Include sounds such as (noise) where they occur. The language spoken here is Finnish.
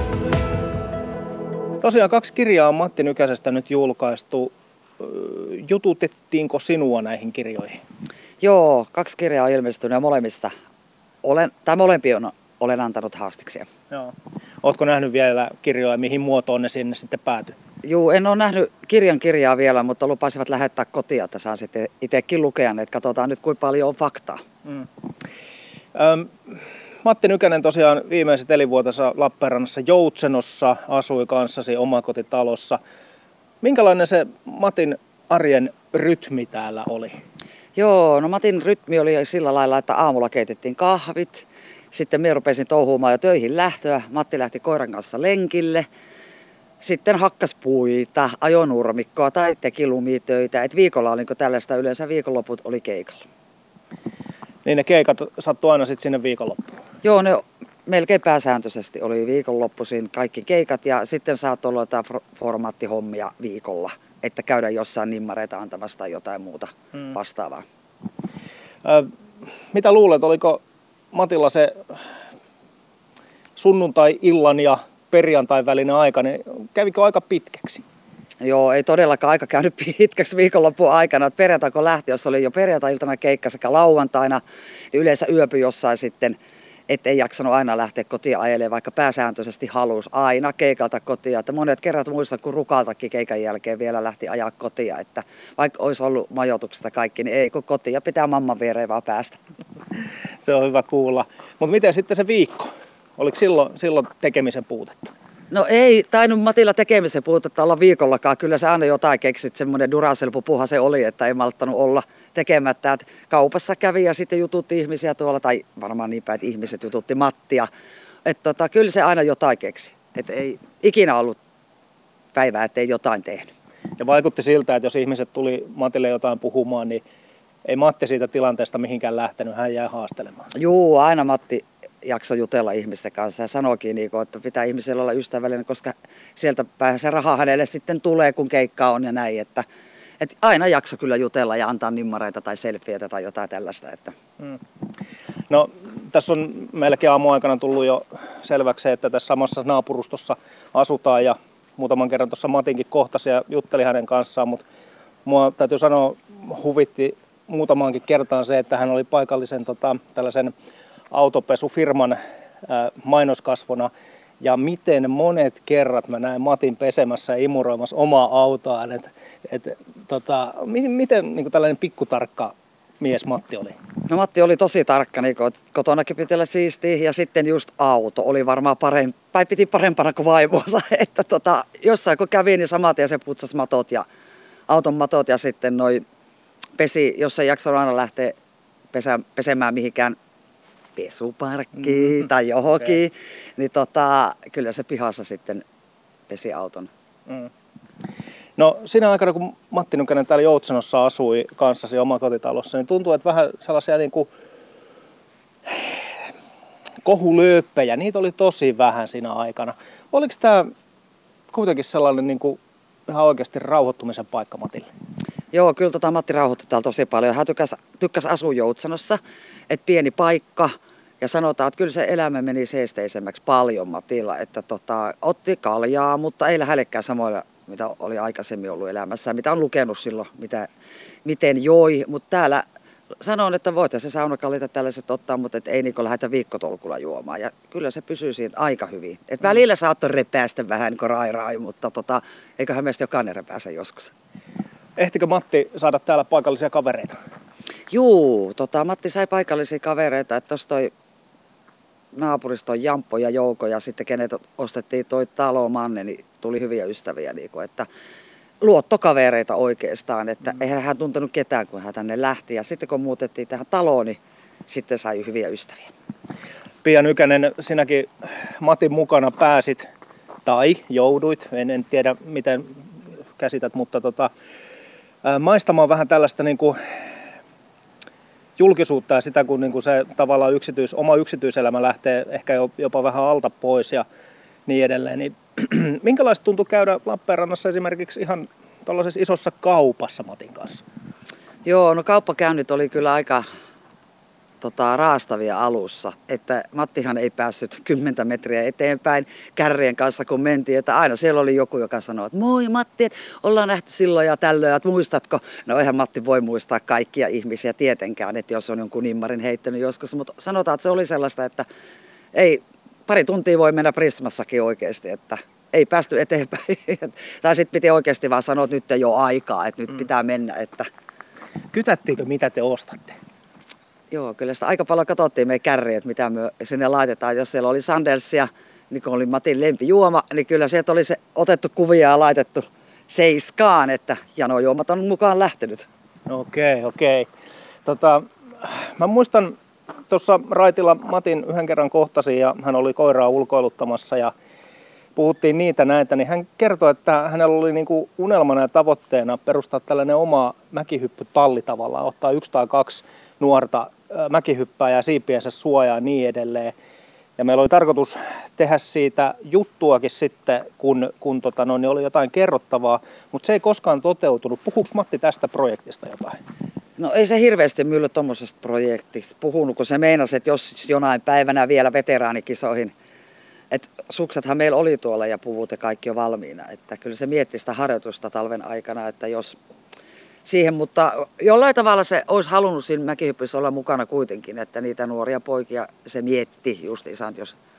Tosiaan kaksi kirjaa on Matti Nykäsestä nyt julkaistu. Jututettiinko sinua näihin kirjoihin? Joo, kaksi kirjaa on ilmestynyt ja molemmissa olen, tai molempia on, olen antanut haastiksia. Joo. Oletko nähnyt vielä kirjoja, mihin muotoon ne sinne sitten päätyi? Joo, en ole nähnyt kirjan kirjaa vielä, mutta lupasivat lähettää kotia, että saan sitten itsekin lukea että katsotaan nyt kuinka paljon on faktaa. Mm. Öm, Matti Nykänen tosiaan viimeiset elinvuotensa Lappeenrannassa Joutsenossa asui kanssasi omakotitalossa. Minkälainen se Matin arjen rytmi täällä oli? Joo, no Matin rytmi oli sillä lailla, että aamulla keitettiin kahvit. Sitten minä rupesin touhuumaan jo töihin lähtöä. Matti lähti koiran kanssa lenkille. Sitten hakkas puita, ajonurmikkoa tai teki lumitöitä. Et viikolla oli tällaista, yleensä viikonloput oli keikalla. Niin ne keikat sattu aina sitten sinne viikonloppuun? Joo, ne melkein pääsääntöisesti oli viikonloppuisin kaikki keikat ja sitten saattoi olla jotain formaattihommia viikolla, että käydä jossain nimmareita antamassa tai jotain muuta hmm. vastaavaa. Ö, mitä luulet, oliko Matilla se sunnuntai-illan ja perjantai välinen aika, niin kävikö aika pitkäksi? Joo, ei todellakaan aika käynyt (laughs) pitkäksi viikonloppuun aikana. Perjantai kun lähti, jos oli jo perjantai-iltana keikka sekä lauantaina, niin yleensä yöpy jossain sitten, ettei jaksanut aina lähteä kotiin ajelemaan, vaikka pääsääntöisesti halusi aina keikalta kotia. Että monet kerrat muistan, kun rukaltakin keikan jälkeen vielä lähti ajaa kotia, että vaikka olisi ollut majoituksesta kaikki, niin ei kun kotia pitää mamman viereen vaan päästä. (laughs) Se on hyvä kuulla. Mutta miten sitten se viikko? Oliko silloin, silloin tekemisen puutetta? No ei tainnut Matilla tekemisen puutetta olla viikollakaan. Kyllä se aina jotain keksit. Semmoinen duraselpupuha se oli, että ei malttanut olla tekemättä. Että kaupassa kävi ja sitten jututti ihmisiä tuolla, tai varmaan niin päin, että ihmiset jututti Mattia. Että tota, kyllä se aina jotain keksi. Että ei ikinä ollut päivää, ettei jotain tehnyt. Ja vaikutti siltä, että jos ihmiset tuli Matille jotain puhumaan, niin ei Matti siitä tilanteesta mihinkään lähtenyt, hän jäi haastelemaan. Joo, aina Matti jakso jutella ihmisten kanssa ja sanoikin, niin että pitää ihmisellä olla ystävällinen, koska sieltä päin se raha hänelle sitten tulee, kun keikka on ja näin. Että, että aina jakso kyllä jutella ja antaa nimmareita tai selfieitä tai jotain tällaista. Että. Hmm. No, tässä on melkein aamuaikana tullut jo selväksi se, että tässä samassa naapurustossa asutaan ja muutaman kerran tuossa Matinkin kohtasi ja jutteli hänen kanssaan, mutta mua täytyy sanoa huvitti muutamaankin kertaan se, että hän oli paikallisen tota, tällaisen autopesufirman mainoskasvona ja miten monet kerrat mä näin Matin pesemässä ja imuroimassa omaa autoaan. Et, et, tota, miten niin tällainen pikkutarkka mies Matti oli? No Matti oli tosi tarkka, niin kotonakin piti olla siistiä ja sitten just auto oli varmaan parempi, tai piti parempana kuin vaimonsa. (laughs) Että tota, jossain kun kävi, niin samat ja se putsasi matot ja auton matot ja sitten noi pesi, jos ei jaksanut aina lähteä pesä, pesemään mihinkään pesuparkkiin mm. tai johonkin, okay. niin tota, kyllä se pihassa sitten pesi auton. Mm. No siinä aikana, kun Matti Nykänen täällä Joutsenossa asui kanssasi omakotitalossa, niin tuntuu, että vähän sellaisia niin kuin kohulööppejä, niitä oli tosi vähän siinä aikana. Oliko tämä kuitenkin sellainen niin kuin ihan oikeasti rauhoittumisen paikka Matille? Joo, kyllä tota Matti rauhoitti täällä tosi paljon. Hän tykkäsi, tykkäsi asua Joutsenossa, että pieni paikka. Ja sanotaan, että kyllä se elämä meni seesteisemmäksi paljon Matilla, että tota, otti kaljaa, mutta ei lähellekään samoilla, mitä oli aikaisemmin ollut elämässä, mitä on lukenut silloin, mitä, miten joi. Mutta täällä sanon, että voitaisiin se saunakalita tällaiset ottaa, mutta et ei niin lähdetä viikkotolkulla juomaan. Ja kyllä se pysyy siinä aika hyvin. Et välillä saattoi repäästä vähän niin rai rai, mutta tota, eiköhän meistä jokainen repääse joskus. Ehtikö Matti saada täällä paikallisia kavereita? Juu, tota, Matti sai paikallisia kavereita, että tuossa toi naapurista on Jamppo ja Jouko ja sitten kenet ostettiin toi talo Manne, niin tuli hyviä ystäviä. Niin kuin, että luottokavereita oikeastaan, että mm. eihän hän tuntenut ketään, kun hän tänne lähti. Ja sitten kun muutettiin tähän taloon, niin sitten sai hyviä ystäviä. Pia Nykänen, sinäkin Matin mukana pääsit tai jouduit, en, en tiedä miten käsität, mutta tota, maistamaan vähän tällaista niin kuin julkisuutta ja sitä, kun niin kuin se tavallaan yksityis, oma yksityiselämä lähtee ehkä jopa vähän alta pois ja niin edelleen. Niin, (clears throat) minkälaista tuntui käydä Lappeenrannassa esimerkiksi ihan tuollaisessa isossa kaupassa Matin kanssa? Joo, no kauppakäynnit oli kyllä aika tota, raastavia alussa, että Mattihan ei päässyt kymmentä metriä eteenpäin kärrien kanssa, kun mentiin. Että aina siellä oli joku, joka sanoi, että moi Matti, että ollaan nähty silloin ja tällöin, että muistatko? No eihän Matti voi muistaa kaikkia ihmisiä tietenkään, että jos on jonkun nimmarin heittänyt joskus, mutta sanotaan, että se oli sellaista, että ei, pari tuntia voi mennä Prismassakin oikeasti, että ei päästy eteenpäin. (laughs) tai sitten piti oikeasti vaan sanoa, että nyt ei ole aikaa, että nyt mm. pitää mennä. Että... Kytättiinkö, mitä te ostatte? Joo, kyllä sitä aika paljon katsottiin meidän kärriä, mitä me sinne laitetaan. Jos siellä oli Sandelsia, niin kun oli Matin lempijuoma, niin kyllä sieltä oli se otettu kuvia ja laitettu seiskaan, että janojuomat on mukaan lähtenyt. Okei, okay, okei. Okay. Tota, mä muistan tuossa Raitilla Matin yhden kerran kohtasin ja hän oli koiraa ulkoiluttamassa ja puhuttiin niitä näitä, niin hän kertoi, että hänellä oli niinku unelmana ja tavoitteena perustaa tällainen oma mäkihyppytalli tavallaan, ottaa yksi tai kaksi nuorta mäkihyppää ja siipiensä suojaa ja niin edelleen. Ja meillä oli tarkoitus tehdä siitä juttuakin sitten, kun, kun tota, no, niin oli jotain kerrottavaa, mutta se ei koskaan toteutunut. Puhuuko Matti tästä projektista jotain? No ei se hirveästi mylly tuommoisesta projektista puhunut, kun se meinasi, että jos jonain päivänä vielä veteraanikisoihin, että suksethan meillä oli tuolla ja puvut ja kaikki on valmiina. Että kyllä se mietti sitä harjoitusta talven aikana, että jos siihen, mutta jollain tavalla se olisi halunnut siinä mäkihyppyssä olla mukana kuitenkin, että niitä nuoria poikia se mietti just isant, jos